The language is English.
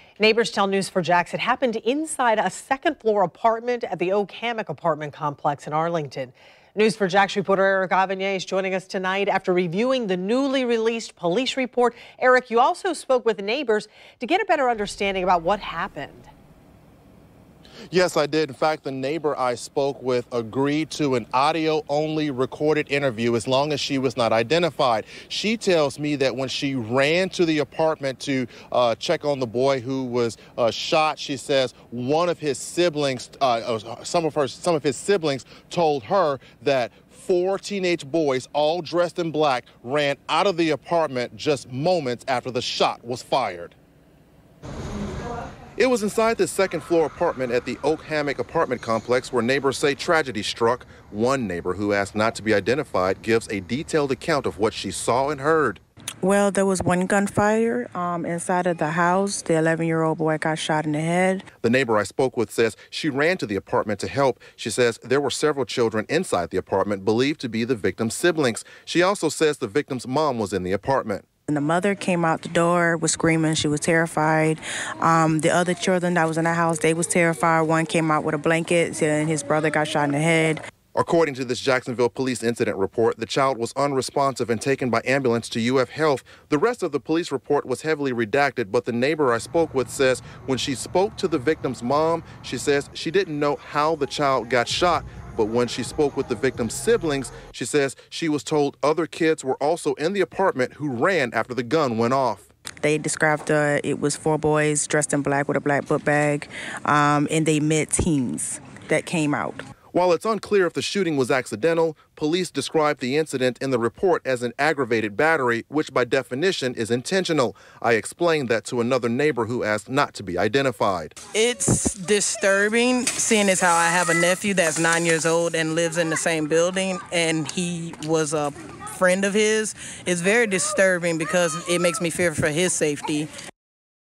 Neighbors tell News4JAX it happened inside a second floor apartment at the Oak Hammock apartment complex in Arlington. News4JAX reporter Erik Avanier is joining us tonight after reviewing the newly released police report. Erik, you also spoke with neighbors to get a better understanding about what happened. Yes, I did. In fact, the neighbor I spoke with agreed to an audio only recorded interview as long as she was not identified. She tells me that when she ran to the apartment to uh, check on the boy who was uh, shot, she says one of his siblings, uh, uh some of her, some of his siblings told her that four teenage boys, all dressed in black, ran out of the apartment just moments after the shot was fired. It was inside the second floor apartment at the Oak Hammock apartment complex where neighbors say tragedy struck. One neighbor who asked not to be identified gives a detailed account of what she saw and heard. Well, there was one gunfire um, inside of the house. The 11 year old boy got shot in the head. The neighbor I spoke with says she ran to the apartment to help. She says there were several children inside the apartment believed to be the victim's siblings. She also says the victim's mom was in the apartment. And the mother came out the door, was screaming. She was terrified. Um, the other children that was in the house, they was terrified. One came out with a blanket, and his brother got shot in the head. According to this Jacksonville police incident report, the child was unresponsive and taken by ambulance to UF Health. The rest of the police report was heavily redacted, but the neighbor I spoke with says when she spoke to the victim's mom, she says she didn't know how the child got shot, but when she spoke with the victim's siblings, she says she was told other kids were also in the apartment who ran after the gun went off. They described uh, it was four boys dressed in black with a black book bag, um, and they met teens that came out. While it's unclear if the shooting was accidental, police described the incident in the report as an aggravated battery, which by definition is intentional. I explained that to another neighbor who asked not to be identified. It's disturbing seeing as how I have a nephew that's nine years old and lives in the same building, and he was a friend of his. It's very disturbing because it makes me fear for his safety.